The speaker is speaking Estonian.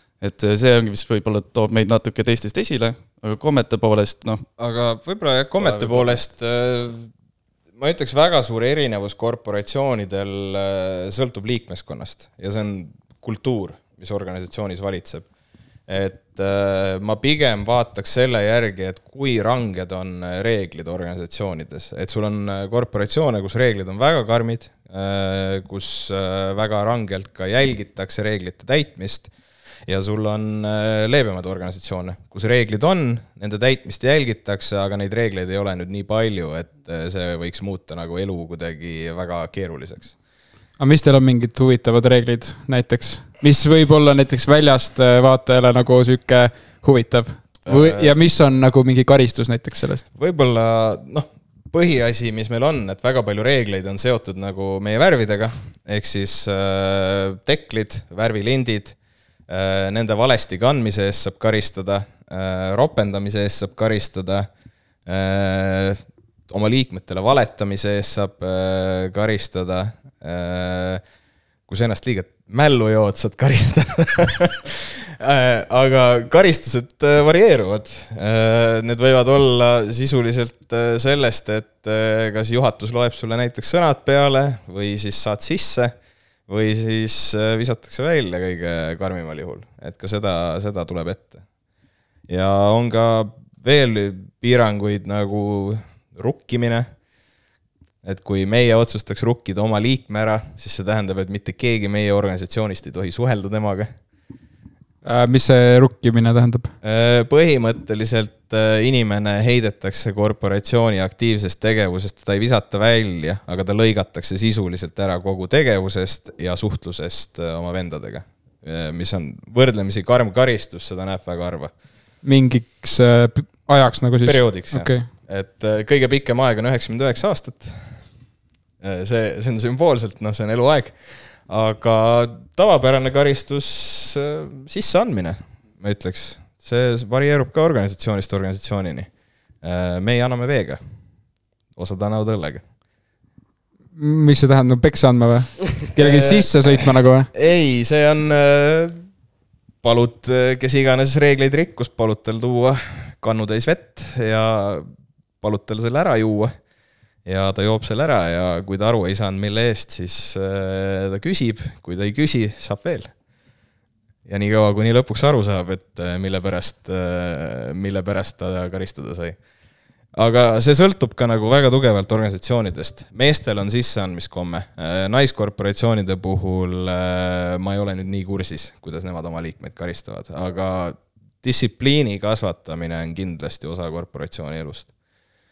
et äh, see ongi, mis võib-olla toob meid natuke teistest esile, aga kommete poolest, noh. aga võib-olla jah, kommete poolest äh, ma ütleks, väga suur erinevus korporatsioonidel äh, sõltub liikmeskonnast ja see on kultuur, mis organisatsioonis valitseb. et ma pigem vaataks selle järgi, et kui ranged on reeglid organisatsioonides, et sul on korporatsioone, kus reeglid on väga karmid, kus väga rangelt ka jälgitakse reeglite täitmist ja sul on äh, leebemaid organisatsioone, kus reeglid on, nende täitmist jälgitakse, aga neid reegleid ei ole nüüd nii palju, et äh, see võiks muuta nagu elu kuidagi väga keeruliseks. aga mis teil on mingid huvitavad reeglid näiteks, mis võib olla näiteks väljast äh, vaatajale nagu sihuke huvitav? Või, ja mis on nagu mingi karistus näiteks sellest? võib-olla noh, põhiasi, mis meil on, et väga palju reegleid on seotud nagu meie värvidega, ehk siis äh, teklid, värvilindid nende valesti kandmise eest saab karistada, äh, ropendamise eest saab karistada, äh, oma liikmetele valetamise eest saab karistada, kui sa ennast liiga mällu jood, saad karistada aga karistused varieeruvad. Need võivad olla sisuliselt sellest, et kas juhatus loeb sulle näiteks sõnad peale või siis saad sisse või siis äh, visatakse välja kõige karmimal juhul, et ka seda, seda tuleb ette. ja on ka veel piiranguid nagu rukkimine, et kui meie otsustaks rukkida oma liikme ära, siis see tähendab, et mitte keegi meie organisatsioonist ei tohi suhelda temaga mis see rukkimine tähendab? Äh, põhimõtteliselt äh, inimene heidetakse korporatsiooni aktiivsest tegevusest, teda ei visata välja, aga ta lõigatakse sisuliselt ära kogu tegevusest ja suhtlusest oma vendadega. mis on võrdlemisi karm karistus, seda näeb väga harva. mingiks ajaks nagu siis? perioodiks okay., jah. et kõige pikem aeg on üheksakümmend üheksa aastat. see, see on sümboolselt, noh, see on eluaeg aga tavapärane karistus äh, sisseandmine, ma ütleks, see varieerub ka organisatsioonist organisatsioonini. Äh, meie anname veega, osad annavad õllega. mis see tähendab, peksa andma või? kellegi sisse sõitma nagu või? ei, see on, äh, palud, kes iganes reegleid rikkus, palud tal tuua kannutäis vett ja palud tal selle ära juua ja ta joob selle ära ja kui ta aru ei saanud, mille eest, siis äh, ta küsib, kui ta ei küsi, saab veel. ja niikaua, kuni lõpuks aru saab, et äh, mille pärast, äh, mille pärast ta karistada sai. aga see sõltub ka nagu väga tugevalt organisatsioonidest. meestel on sisseandmiskomme, naiskorporatsioonide puhul ma ei ole nüüd nii kursis, kuidas nemad oma liikmeid karistavad, aga distsipliini kasvatamine on kindlasti osa korporatsiooni elust